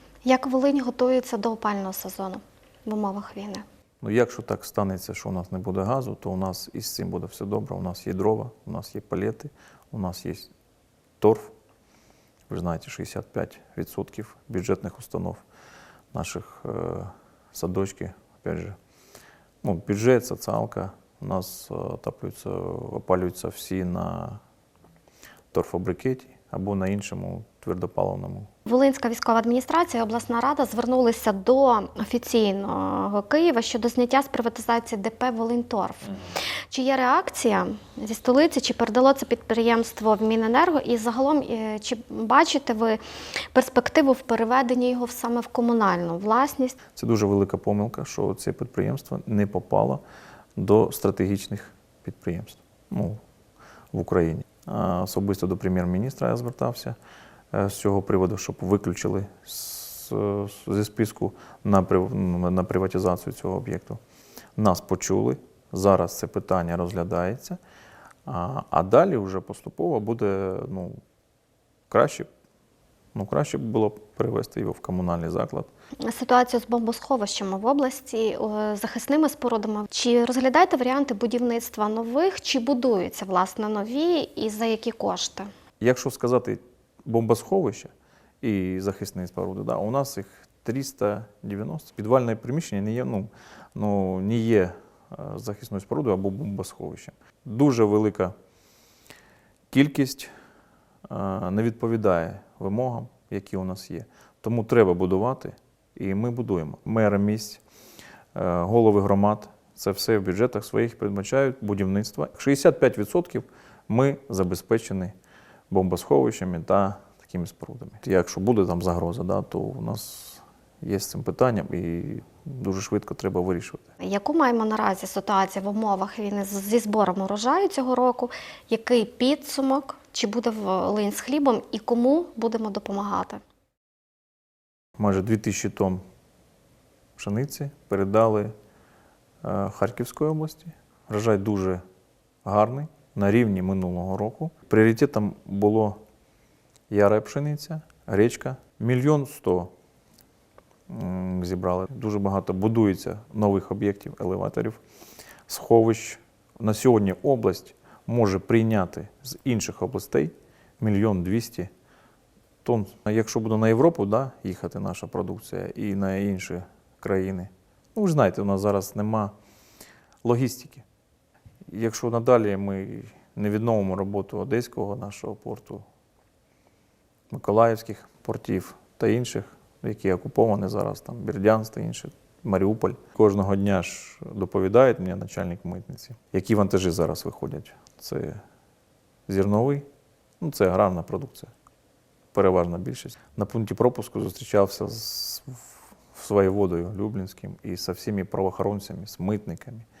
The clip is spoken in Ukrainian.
Як Волинь готується до опального сезону в умовах війни? Ну, якщо так станеться, що у нас не буде газу, то у нас із цим буде все добре. У нас є дрова, у нас є палети, у нас є торф. Ви знаєте, 65% бюджетних установ наших е, садочки, опять же, ну, бюджет, соціалка, у нас е, отаплюються, опалюються всі на торфобрикеті або на іншому твердопаливному Волинська військова адміністрація і обласна рада звернулися до офіційного Києва щодо зняття з приватизації ДП Волиньторф. Чи є реакція зі столиці, чи передало це підприємство в Міненерго? І загалом, е, чи бачите ви перспективу в переведенні його саме в комунальну власність? Це дуже велика помилка, що це підприємство не попало до стратегічних підприємств ну, в Україні. Особисто до прем'єр-міністра я звертався з цього приводу, щоб виключили з- зі списку на, на приватизацію цього об'єкту. Нас почули. Зараз це питання розглядається. А, а далі вже поступово буде ну, краще. Ну, краще б було б перевести його в комунальний заклад. Ситуацію з бомбосховищами в області, е, захисними спорудами. Чи розглядаєте варіанти будівництва нових, чи будуються власне нові, і за які кошти? Якщо сказати бомбосховище і захисні споруди, да, у нас їх 390. Підвальне приміщення не є, ну, ну, не є е, захисною спорудою або бомбосховищем. Дуже велика кількість е, не відповідає вимогам, які у нас є. Тому треба будувати, і ми будуємо. Мери місць, е, голови громад, це все в бюджетах своїх передбачають будівництво. 65% ми забезпечені бомбосховищами та такими спорудами. Якщо буде там загроза, да, то у нас є з цим питанням і дуже швидко треба вирішувати. Яку маємо наразі ситуацію в умовах війни зі збором урожаю цього року? Який підсумок? Чи буде Волинь з хлібом і кому будемо допомагати? Майже 2000 тонн пшениці передали е, Харківської області. Врожай дуже гарний, на рівні минулого року. Пріоритетом було яра пшениця, річка. Мільйон сто зібрали. Дуже багато будується нових об'єктів, елеваторів, сховищ. На сьогодні область може прийняти з інших областей мільйон двісті тонн. Якщо буде на Європу да, їхати наша продукція і на інші країни, ну ви ж знаєте, у нас зараз нема логістики. Якщо надалі ми не відновимо роботу Одеського нашого порту, Миколаївських портів та інших, які окуповані зараз, там Бердянськ та інші, Маріуполь. Кожного дня ж доповідає мені начальник митниці, які вантажі зараз виходять. Це зерновий, ну це аграрна продукція переважна більшість. На пункті пропуску зустрічався з своєводою Люблінським і з всіма правоохоронцями, з митниками,